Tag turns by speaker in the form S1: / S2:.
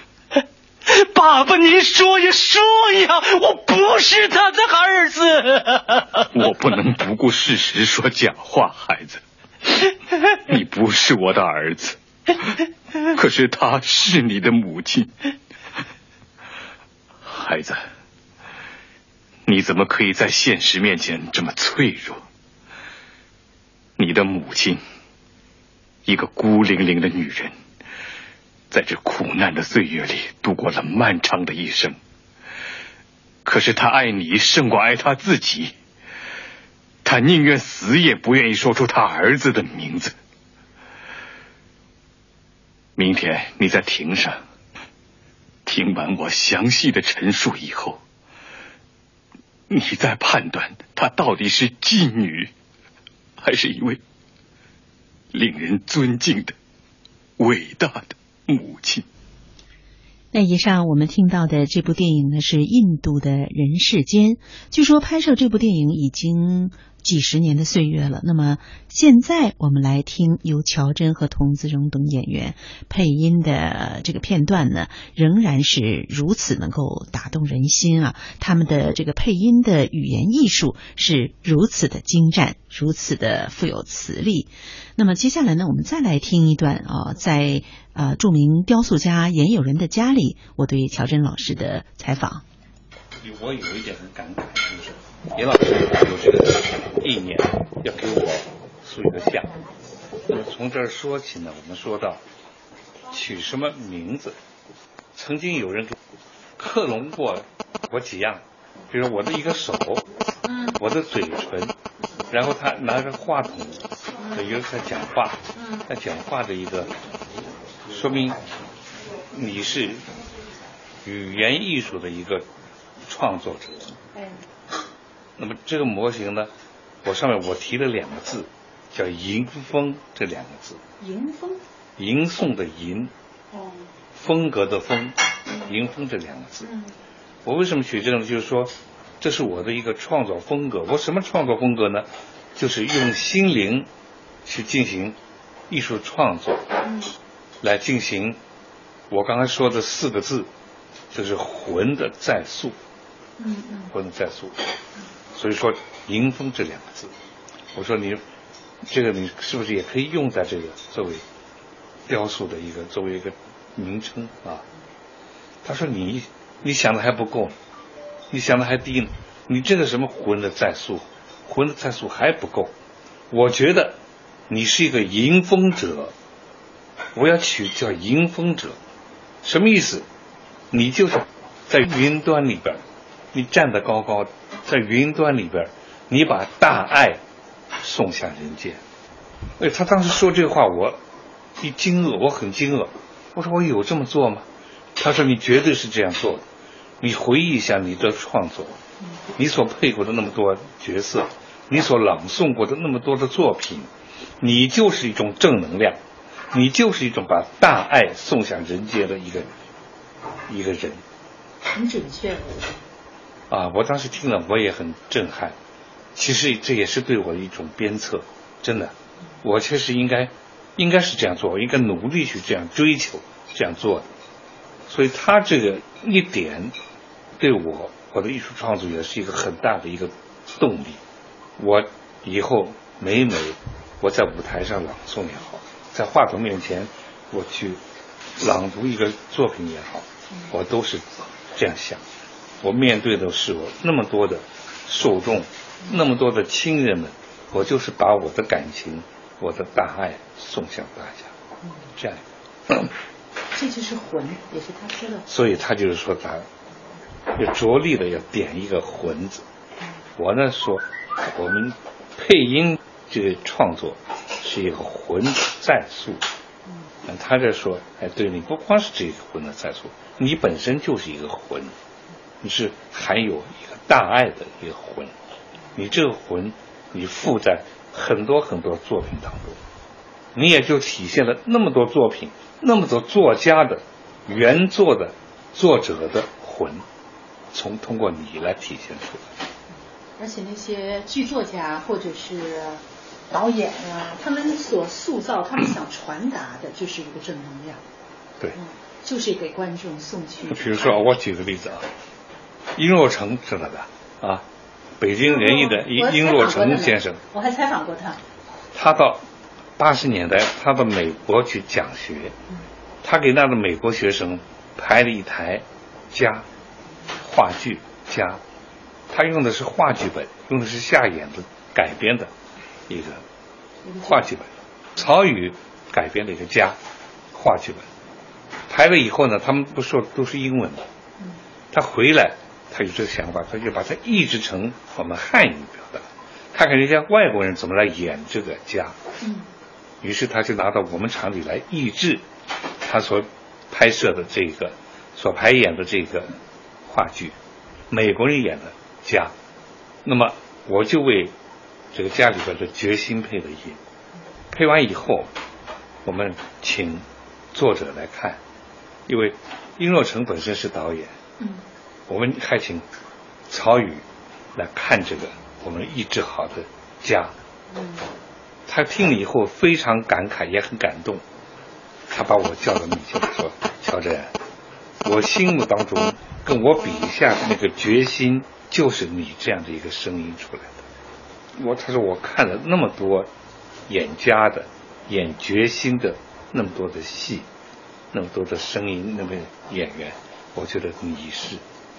S1: 爸爸，您说呀说呀，我不是他的儿子。
S2: 我不能不顾事实说假话，孩子。你不是我的儿子，可是她是你的母亲。孩子，你怎么可以在现实面前这么脆弱？你的母亲，一个孤零零的女人，在这苦难的岁月里度过了漫长的一生。可是她爱你胜过爱她自己。他宁愿死也不愿意说出他儿子的名字。明天你在庭上听完我详细的陈述以后，你再判断她到底是妓女，还是一位令人尊敬的伟大的母亲。
S3: 那以上我们听到的这部电影呢，是印度的人世间。据说拍摄这部电影已经。几十年的岁月了，那么现在我们来听由乔真和童自荣等演员配音的这个片段呢，仍然是如此能够打动人心啊！他们的这个配音的语言艺术是如此的精湛，如此的富有磁力。那么接下来呢，我们再来听一段啊，在呃著名雕塑家严友仁的家里，我对乔真老师的采访。
S4: 我有一点很感慨，就是严老师有这个意念要给我塑一个像。那么从这儿说起呢，我们说到取什么名字，曾经有人克隆过我几样，比如我的一个手，我的嘴唇，然后他拿着话筒，有人在讲话，在讲话的一个，说明你是语言艺术的一个。创作者，哎，那么这个模型呢，我上面我提了两个字，叫“迎风”这两个字。
S5: 迎风。
S4: 吟诵的吟，哦，风格的风，迎风这两个字。嗯。我为什么取这个呢？就是说，这是我的一个创作风格。我什么创作风格呢？就是用心灵去进行艺术创作，嗯，来进行我刚才说的四个字，就是魂的再塑。嗯嗯，不能再说，所以说“迎风”这两个字，我说你这个你是不是也可以用在这个作为雕塑的一个作为一个名称啊？他说你你想的还不够，你想的还低呢，你这个什么魂的在素，魂的在素还不够。我觉得你是一个迎风者，我要取叫迎风者，什么意思？你就是在云端里边，你站得高高，在云端里边，你把大爱送向人间。哎，他当时说这话，我一惊愕，我很惊愕。我说我有这么做吗？他说你绝对是这样做的。你回忆一下你的创作，你所配过的那么多角色，你所朗诵过的那么多的作品，你就是一种正能量，你就是一种把大爱送向人间的一个一个人。
S5: 很准确。
S4: 啊，我当时听了我也很震撼。其实这也是对我的一种鞭策，真的，我确实应该应该是这样做，我应该努力去这样追求这样做的。所以他这个一点对我我的艺术创作也是一个很大的一个动力。我以后每每我在舞台上朗诵也好，在话筒面前我去朗读一个作品也好，我都是这样想。我面对的是我那么多的受众，那么多的亲人们，我就是把我的感情、我的大爱送向大家，这样。
S5: 这就是魂，也是他说的。
S4: 所以他就是说，他要着力的要点一个魂字。我呢说，我们配音这个创作是一个魂战术。嗯。他这说，哎，对你不光是这个魂的战术，你本身就是一个魂，你是含有一个大爱的一个魂。你这个魂，你附在很多很多作品当中，你也就体现了那么多作品。那么多作家的原作的作者的魂，从通过你来体现出来。
S5: 而且那些剧作家或者是导演啊，他们所塑造、他们想传达的，就是一个正能量。
S4: 对。
S5: 就是给观众送去。
S4: 比如说，我举个例子啊，殷若成知道吧？啊，北京人艺的殷殷若成先生。
S5: 我还采访过他。
S4: 他到。八十年代，他到美国去讲学，他给那个美国学生排了一台家话剧家，他用的是话剧本，用的是夏衍的改编的一个话剧本，曹禺改编的一个家话剧本，排了以后呢，他们不说都是英文的，他回来他有这个想法，他就把它译制成我们汉语表达，看看人家外国人怎么来演这个家。嗯于是他就拿到我们厂里来译制他所拍摄的这个所排演的这个话剧，美国人演的家。那么我就为这个家里边的决心配了音。配完以后，我们请作者来看，因为殷若成本身是导演，嗯，我们还请曹禺来看这个我们医治好的家，嗯。他听了以后非常感慨，也很感动。他把我叫到面前说：“乔振，我心目当中跟我笔下那个决心，就是你这样的一个声音出来的。”我他说我看了那么多演家的、演决心的那么多的戏，那么多的声音，那么演员，我觉得你是